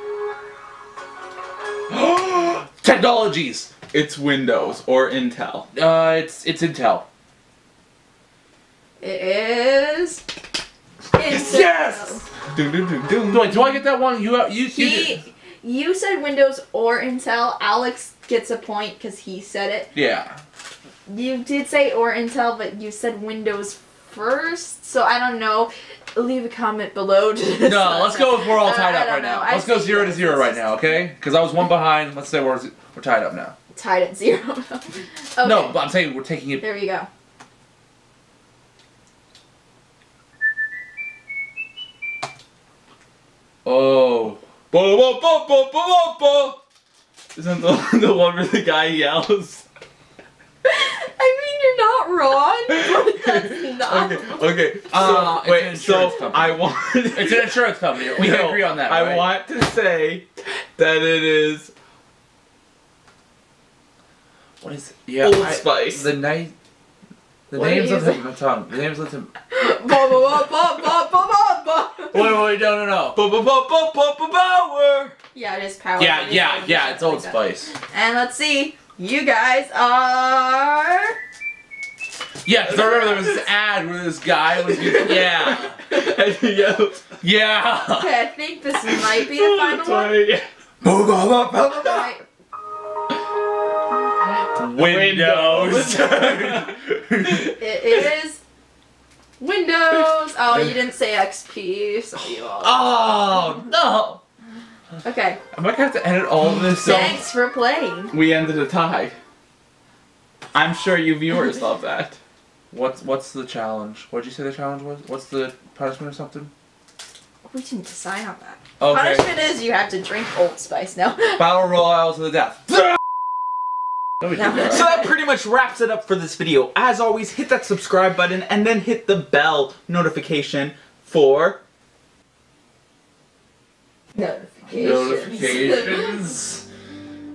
Technologies. It's Windows or Intel. Uh, it's it's Intel. It is. Intel. Yes! Dun, dun, dun, dun. Wait, do I get that one? You you you. did. He, you said Windows or Intel. Alex gets a point because he said it. Yeah. You did say or Intel, but you said Windows first. So I don't know. Leave a comment below. to No, let's go with we're all Uh, tied I up right know. now. Let's go zero to zero right now, okay? Because I was one behind. Let's say we're we're tied up now. Tied at zero. okay. No, but I'm saying we're taking it. There you go. Oh. Ba, ba, ba, ba, ba, ba, ba. Isn't the, the one where the guy yells? I mean, you're not wrong, but that's not. Okay, okay. Uh, it's an wait, insurance so company. I want. It's an insurance company. We can agree on that, I right? want to say that it is What is? Yeah. Old I- Spice. The night. The What names is of the my tongue. The names of the. Ba, ba, ba, ba, ba, ba, ba, ba. Wait, wait, no, no, no. Power. Yeah, it is power. Yeah, yeah, yeah. It's Old. Spice. And let's see You guys are. Yeah, 'cause I remember there was this ad where this guy was yeah. and he yelled, Yeah. Okay, I think this might be the final one. "Twenty." Right. Windows. It is Windows. Oh, you didn't say XP. So you all. oh no. Okay. I'm I gonna have to edit all of this? So Thanks for playing. We ended a tie. I'm sure you viewers love that. what's what's the challenge? What'd you say the challenge was? What's the punishment or something? We didn't decide on that. Okay. Punishment is you have to drink Old Spice now. Battle royale to the death. No, we did No. that. So that pretty much wraps it up for this video. As always, hit that subscribe button and then hit the bell notification for Notifications. Notifications.